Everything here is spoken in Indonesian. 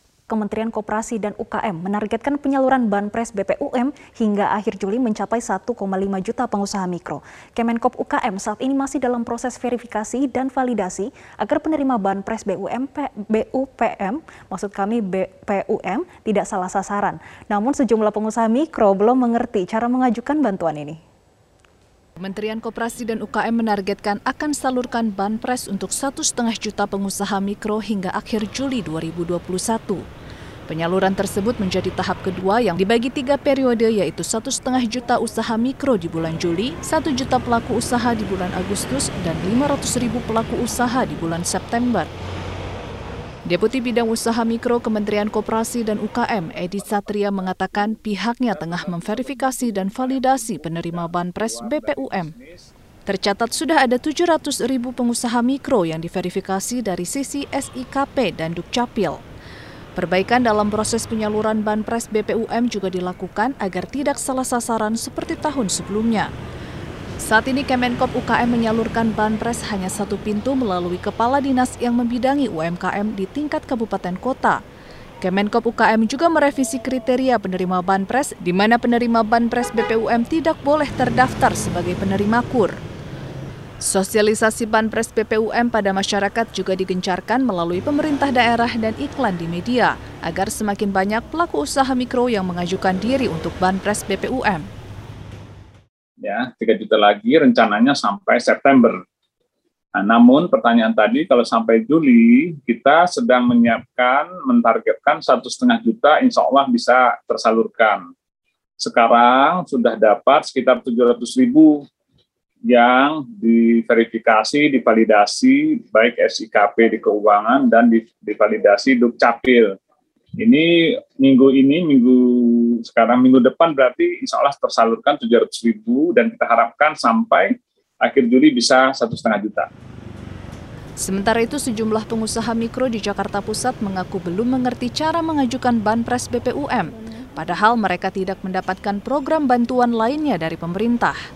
Kementerian Koperasi dan UKM menargetkan penyaluran Banpres BPUM hingga akhir Juli mencapai 1,5 juta pengusaha mikro. Kemenkop UKM saat ini masih dalam proses verifikasi dan validasi agar penerima Banpres BUM, BUPM, maksud kami BPUM, tidak salah sasaran. Namun sejumlah pengusaha mikro belum mengerti cara mengajukan bantuan ini. Kementerian Koperasi dan UKM menargetkan akan salurkan banpres untuk satu setengah juta pengusaha mikro hingga akhir Juli 2021. Penyaluran tersebut menjadi tahap kedua yang dibagi tiga periode yaitu satu setengah juta usaha mikro di bulan Juli, satu juta pelaku usaha di bulan Agustus, dan 500 ribu pelaku usaha di bulan September. Deputi Bidang Usaha Mikro Kementerian Koperasi dan UKM Edi Satria mengatakan pihaknya tengah memverifikasi dan validasi penerima Banpres BPUM. Tercatat sudah ada 700 ribu pengusaha mikro yang diverifikasi dari sisi SIKP dan Dukcapil. Perbaikan dalam proses penyaluran Banpres BPUM juga dilakukan agar tidak salah sasaran seperti tahun sebelumnya. Saat ini Kemenkop UKM menyalurkan banpres hanya satu pintu melalui kepala dinas yang membidangi UMKM di tingkat kabupaten kota. Kemenkop UKM juga merevisi kriteria penerima Banpres di mana penerima Banpres BPUM tidak boleh terdaftar sebagai penerima KUR. Sosialisasi Banpres BPUM pada masyarakat juga digencarkan melalui pemerintah daerah dan iklan di media agar semakin banyak pelaku usaha mikro yang mengajukan diri untuk Banpres BPUM. Ya, 3 juta lagi rencananya sampai September. Nah, namun pertanyaan tadi kalau sampai Juli kita sedang menyiapkan mentargetkan satu setengah juta, insya Allah bisa tersalurkan. Sekarang sudah dapat sekitar 700 ribu yang diverifikasi, divalidasi baik SIKP di keuangan dan divalidasi Dukcapil. Ini minggu ini, minggu sekarang minggu depan berarti insya Allah tersalurkan 700 ribu dan kita harapkan sampai akhir Juli bisa satu setengah juta. Sementara itu, sejumlah pengusaha mikro di Jakarta Pusat mengaku belum mengerti cara mengajukan Banpres BPUM, padahal mereka tidak mendapatkan program bantuan lainnya dari pemerintah.